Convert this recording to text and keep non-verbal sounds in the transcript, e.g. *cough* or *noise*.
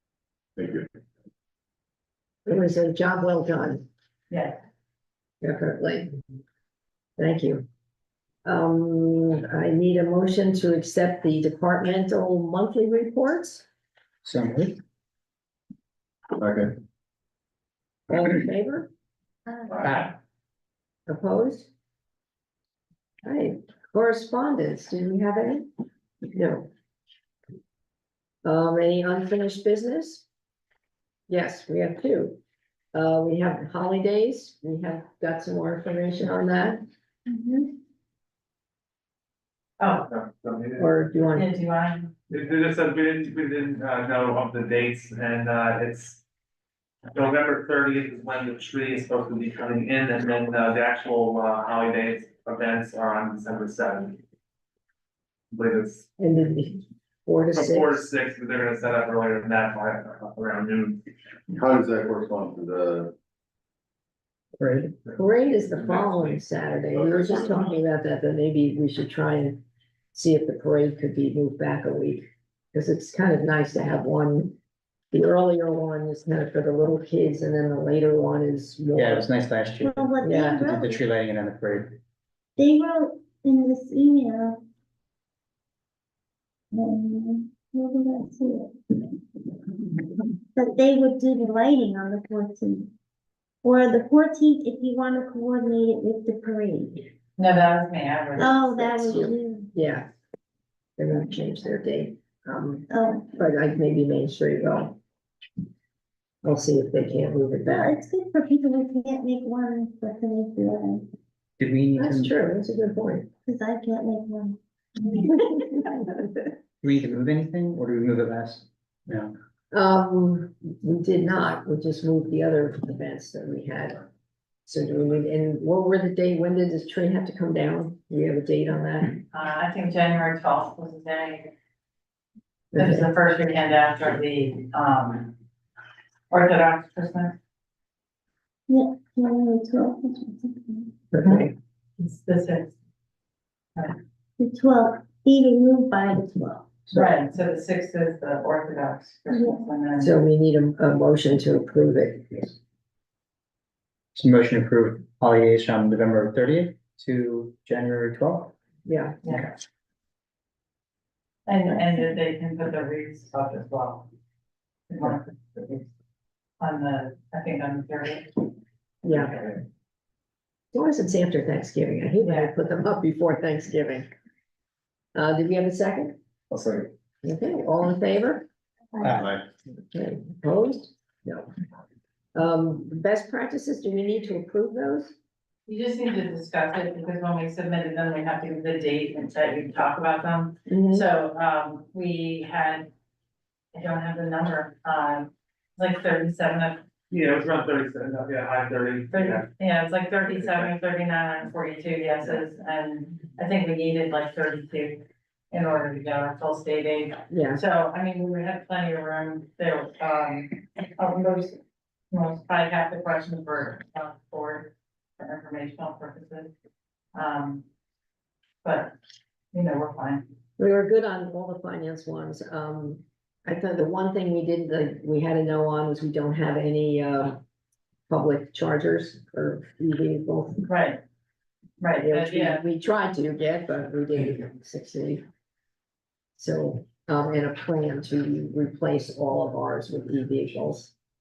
Thank you. It was a job well done, Yeah, definitely. Thank you. Um, I need a motion to accept the departmental monthly reports. Okay. All in favor? Aye. Opposed? All right, correspondence, do we have any? No. Um, any unfinished business? Yes, we have two. Uh, we have holidays, we have got some more information on that, Oh, or do you want? yeah, do I? They they just said we didn't, we didn't uh know of the dates and uh it's. November thirtieth is when the tree is supposed to be coming in and then uh the actual uh holidays uh, events are on December seventh. I believe it's And then the four to from four to six, six, but they're gonna set up earlier than that, by uh, around noon. How does that correspond to the? parade is the following Saturday, we were just talking about that, that maybe we should try and. See if the parade could be moved back a week, because it's kind of nice to have one. The earlier one is kind of for the little kids, and then the later one is Yeah, it more, was nice last year. Well, what they Yeah, We did the wrote, tree lighting and then the parade. they wrote in this email. um, where did I see it? That they would do the lighting on the fourteenth. Or the fourteenth, if you want to coordinate it with the parade. No, that was me, I wrote. it. Um, Oh, that was you. yeah. They're gonna change their date, um, Oh, but like maybe Main Street will. I'll see if they can't move it well, back, it's good for people who can't make one, but can make the other, Did we need to, that's did true, that's a good point. *laughs* because I can't make *laughs* one. we need to move anything or did we move it last? No, Um, we did not, we just moved the other events that we had. So do we, need- and what were the date, when did this tree have to come down? Do we have a date on that? Uh, I think January twelfth was the day, it was the first weekend after the, um, Orthodox Christmas. January twelfth, which is okay. *laughs* Okay, It's This is, The twelfth, be removed by the twelfth. right, so the sixth is the Orthodox Christmas and then, so we need a, a motion to approve it. so motion approved holidays from November thirtieth to January twelfth. Yeah, yeah. And, and that they can put the wreaths up as well. They want to put the wreaths On the, I think on the thirtieth. yeah. As long as it's after Thanksgiving, I hate when I put them up before Thanksgiving. Uh, did we have a second? I'll say. Okay, all in favor? Okay, opposed? No. Um, best practices, do we need to approve those? You just need to discuss it because when we submitted them, we have to give the date and that you talk about them. Mm-hmm. So, um, we had, I don't have the number, um, like thirty-seven of, Yeah, it was around thirty seven, yeah, high thirty, yeah. thirty, yeah, it's like thirty-seven, thirty-nine, forty-two yeses. And I think we needed like thirty-two in order to get our full state aid. Yeah, So, I mean, we had plenty of room there, um, uh, most, most, probably half the questions were, uh, for, for informational purposes. Um, but, you know, we're fine. we were good on all the finance ones. Um, I thought the one thing we didn't, like, we had to know on was we don't have any, uh, public chargers or e-vehicles. Right. Right, which but we- yeah, We tried to get, but we didn't succeed. So, um, and a plan to replace all of ours with e-vehicles